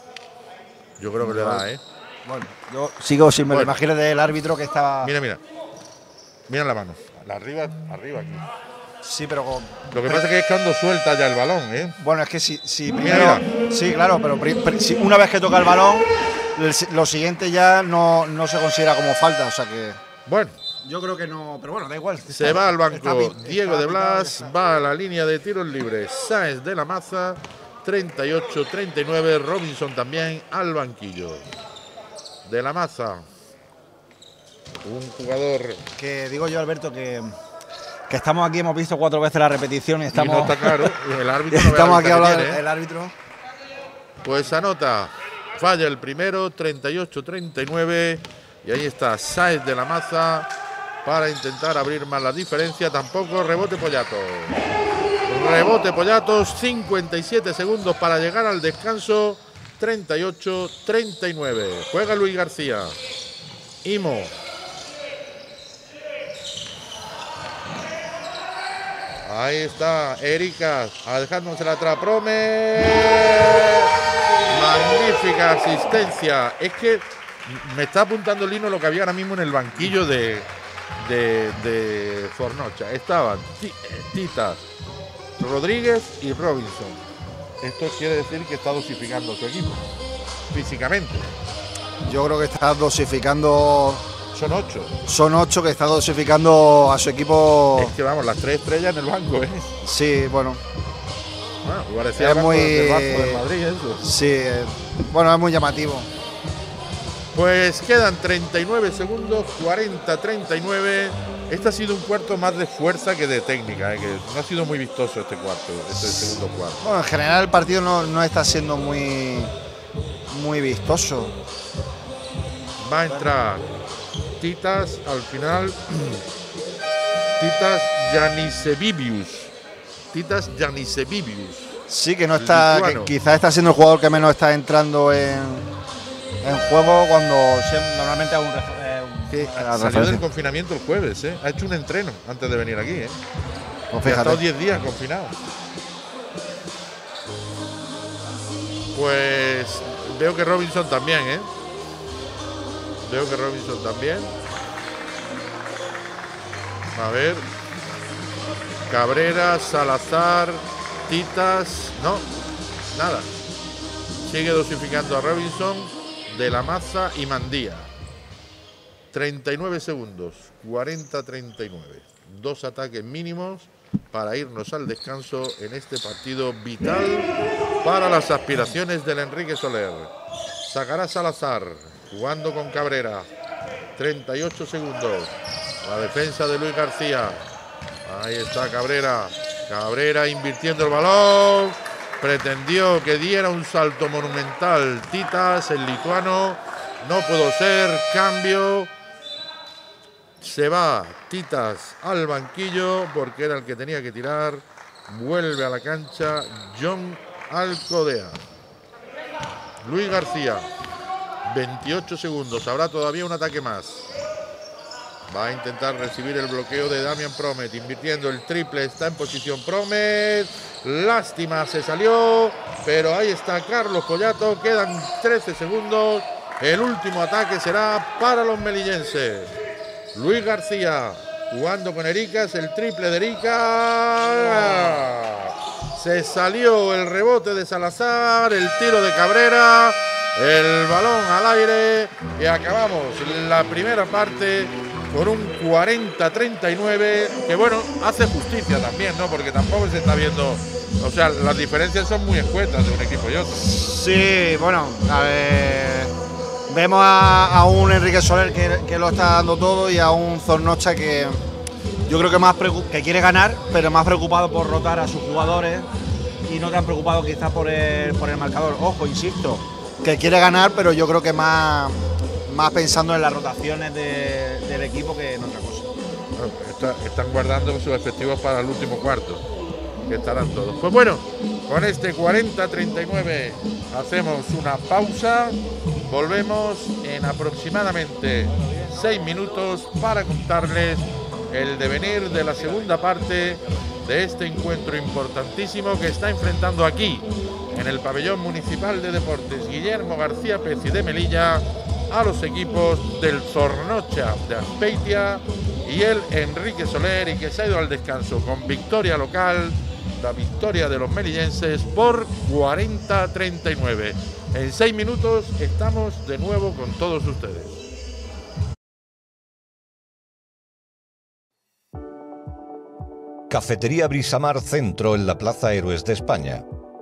Yo creo que le da, ¿eh? Bueno, yo sigo sin me lo Bueno. imagino del árbitro que estaba. Mira, mira. Mira la mano. La arriba, arriba aquí. Sí, pero con- Lo que pasa es que es cuando suelta ya el balón, ¿eh? Bueno, es que si, si Mira, primero. Sí, claro, pero pri- pri- si una vez que toca el balón, lo siguiente ya no, no se considera como falta. O sea que. Bueno, Yo creo que no. Pero bueno, da igual. se va al banco Está Diego de Blas, va a la línea de tiros libres. Sáenz de la Maza, 38-39. Robinson también al banquillo. De la Maza. Un jugador Que digo yo, Alberto, que, que estamos aquí, hemos visto cuatro veces la repetición y y estamos. no está claro. El árbitro no estamos aquí hablando ¿eh? árbitro. Pues anota. Falla el primero, 38-39. Y ahí está Sáez de la Maza para intentar abrir más la diferencia. Tampoco rebote Pollato. Rebote Pollatos, 57 segundos para llegar al descanso. 38-39. Juega Luis García. Imo. Ahí está Erika, a dejándose atrás. Prome. Magnífica asistencia. Es que me está apuntando Lino lo que había ahora mismo en el banquillo de, de, de Fornocha. Estaban eh, Tita, Rodríguez y Robinson. Esto quiere decir que está dosificando su equipo físicamente. Yo creo que está dosificando. Son ocho. Son ocho que está dosificando a su equipo. Es que vamos, las tres estrellas en el banco, ¿eh? Sí, bueno. Bueno, parecía Es el banco muy- del banco del Madrid, eso. Sí, eh, bueno, es muy llamativo. Pues quedan 39 segundos, 40-39. Este ha sido un cuarto más de fuerza que de técnica, ¿eh? que no ha sido muy vistoso este cuarto, este segundo cuarto. Bueno, en general el partido no, no está siendo muy, muy vistoso. Va a entrar Titas al final. Titas Janisevibius. Titas Janisevibius. Sí, que no está. Que quizás está siendo el jugador que menos está entrando en, en juego cuando normalmente es un, eh, un- salió del confinamiento el jueves, ¿eh? Ha hecho un entreno antes de venir aquí, ¿eh? Pues ha estado fíjate. 10 días confinado. Pues veo que Robinson también, ¿eh? Veo que Robinson también. A ver. Cabrera, Salazar, Titas. No, nada. Sigue dosificando a Robinson, De la Maza y Mandía. 39 segundos, 40-39. Dos ataques mínimos para irnos al descanso en este partido vital para las aspiraciones del Enrique Soler. Sacará Salazar, jugando con Cabrera. 38 segundos. La defensa de Luis García. Ahí está Cabrera. Cabrera invirtiendo el balón. Pretendió que diera un salto monumental. Titas, el lituano. No pudo ser. Cambio. Se va Titas al banquillo porque era el que tenía que tirar. Vuelve a la cancha John Alcodea. Luis García. 28 segundos. Habrá todavía un ataque más. Va a intentar recibir el bloqueo de Damian Promet, invirtiendo el triple, está en posición Promet. Lástima, se salió, pero ahí está Carlos Collato, quedan 13 segundos. El último ataque será para los melillenses. Luis García jugando con Ericas, el triple de Ericas. Se salió el rebote de Salazar, el tiro de Cabrera, el balón al aire y acabamos la primera parte con un 40-39 que bueno, hace justicia también, ¿no? Porque tampoco se está viendo, o sea, las diferencias son muy escuetas de un equipo y otro. Sí, bueno, a ver, vemos a, un Enrique Soler que, lo está dando todo y a un Zornocha que yo creo que más que quiere ganar, pero más preocupado por rotar a sus jugadores y no tan preocupado quizás por el, por el marcador. Ojo, insisto, que quiere ganar, pero yo creo que más, más pensando en las rotaciones de- del equipo que en otra cosa. Está- están guardando sus efectivos para el último cuarto, que estarán todos. Pues bueno, con este 40-39 hacemos una pausa, volvemos en aproximadamente seis minutos para contarles el devenir de la segunda parte de este encuentro importantísimo que está enfrentando aquí, en el pabellón municipal de deportes Guillermo García Peci de Melilla, a los equipos del Zornocha de Aspeitia y el Enrique Soler y que se ha ido al descanso con victoria local, la victoria de los melillenses por 40-39. En seis minutos estamos de nuevo con todos ustedes. Cafetería Brisamar Centro en la Plaza Héroes de España.